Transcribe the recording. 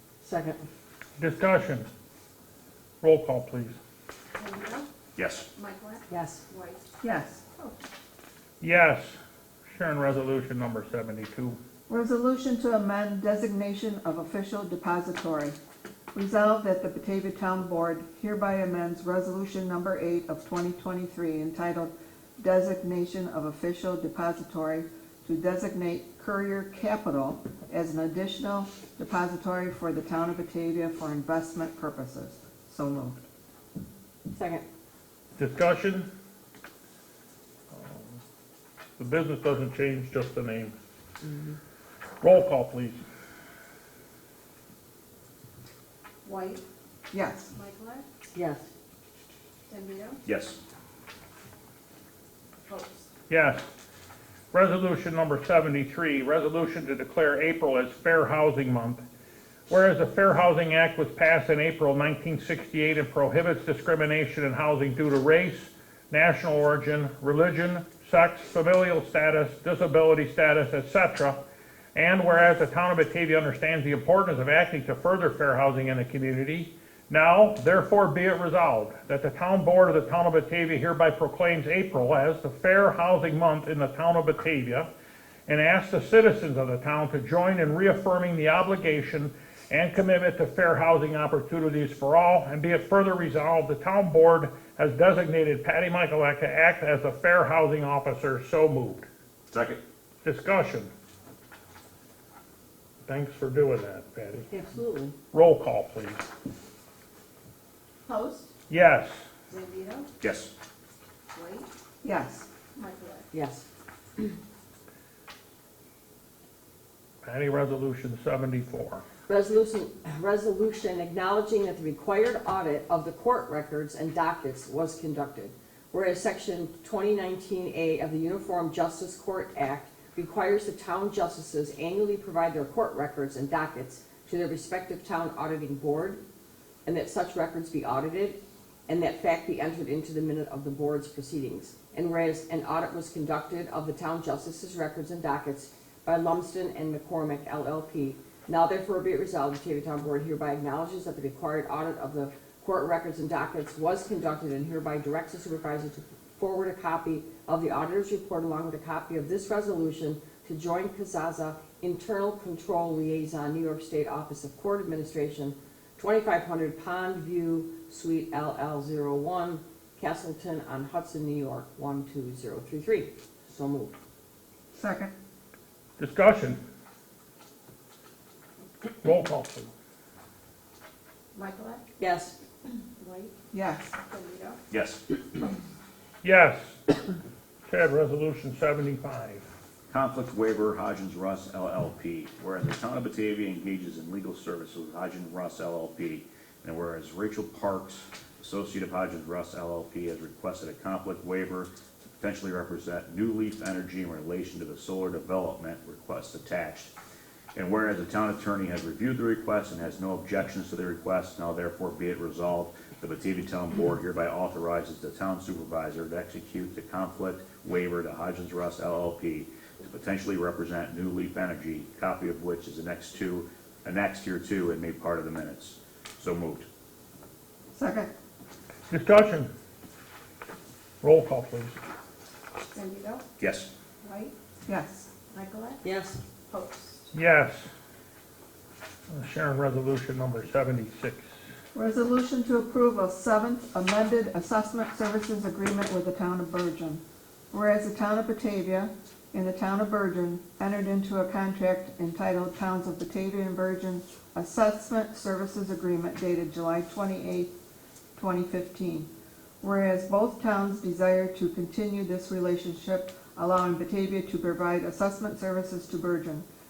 Second. Discussion. Roll call, please. Andrew, Yes, Michaelak, Yes. White. Yes. Yes. Sharon, resolution number 72. Resolution to amend designation of official depository. Resolved that the Batavia Town Board hereby amends Resolution Number 8 of 2023 entitled Designation of Official Depository to designate Courier Capital as an additional depository for the town of Batavia for investment purposes. So moved. Second. Discussion. The business doesn't change, just the name. Roll call, please. White, Yes. Michaelak, Yes. Andrew, yes, Post. Yes. Resolution number 73, resolution to declare April as Fair Housing Month. Whereas the Fair Housing Act was passed in April 1968 and prohibits discrimination in housing due to race, national origin, religion, sex, familial status, disability status, etc. And whereas the town of Batavia understands the importance of acting to further fair housing in the community, now therefore be it resolved that the town board of the town of Batavia hereby proclaims April as the Fair Housing Month in the town of Batavia and asks the citizens of the town to join in reaffirming the obligation and commitment to fair housing opportunities for all, and be it further resolved, the town board has designated Patty Michaelak to act as the fair housing officer, so moved. second, Discussion. Thanks for doing that, Patty. Absolutely. Roll call, please. Post, Yes. Andrew, yes, White, Yes. Michaelak. Yes. Patty, resolution seventy-four. Resolution, resolution acknowledging that the required audit of the court records and dockets was conducted. Whereas section 2019A of the Uniform Justice Court Act requires the town justices annually provide their court records and dockets to their respective town auditing board, and that such records be audited, and that fact be entered into the minute of the board's proceedings. And whereas an audit was conducted of the town justices' records and dockets by Lumsden and McCormick LLP, now therefore be it resolved, the Batavia Town Board hereby acknowledges that the required audit of the court records and dockets was conducted and hereby directs the supervisor to forward a copy of the auditor's report along with a copy of this resolution to join Kazaza Internal Control Liaison, New York State Office of Court Administration, 2500 Pond View Suite LL01, Castleton on Hudson, New York, 12033. So moved. Second. Discussion. Roll call, please. Michaelak, Yes. White, Yes. Andrew, yes. Yes. Chad, resolution seventy-five. Conflict waiver, Hodgins Russ LLP. Whereas the town of Batavia engages in legal services with Hodgins Russ LLP, and whereas Rachel Parks, associate of Hodgins Russ LLP, has requested a conflict waiver to potentially represent New Leaf Energy in relation to the solar development request attached. And whereas the town attorney has reviewed the request and has no objections to the request, now therefore be it resolved, the Batavia Town Board hereby authorizes the town supervisor to execute the conflict waiver to Hodgins Russ LLP to potentially represent New Leaf Energy, copy of which is annexed to, annexed here too and made part of the minutes. So moved. Second. Discussion. Roll call, please. Andrew, Yes, White, Yes. Michaelak, Yes. Post. Yes. Sharon, resolution number seventy-six. Resolution to approve a seventh amended assessment services agreement with the town of Bergen. Whereas the town of Batavia and the town of Bergen entered into a contract entitled Towns of Batavia and Bergen Assessment Services Agreement dated July twenty-eighth, twenty fifteen. Whereas both towns desire to continue this relationship, allowing Batavia to provide assessment services to Bergen.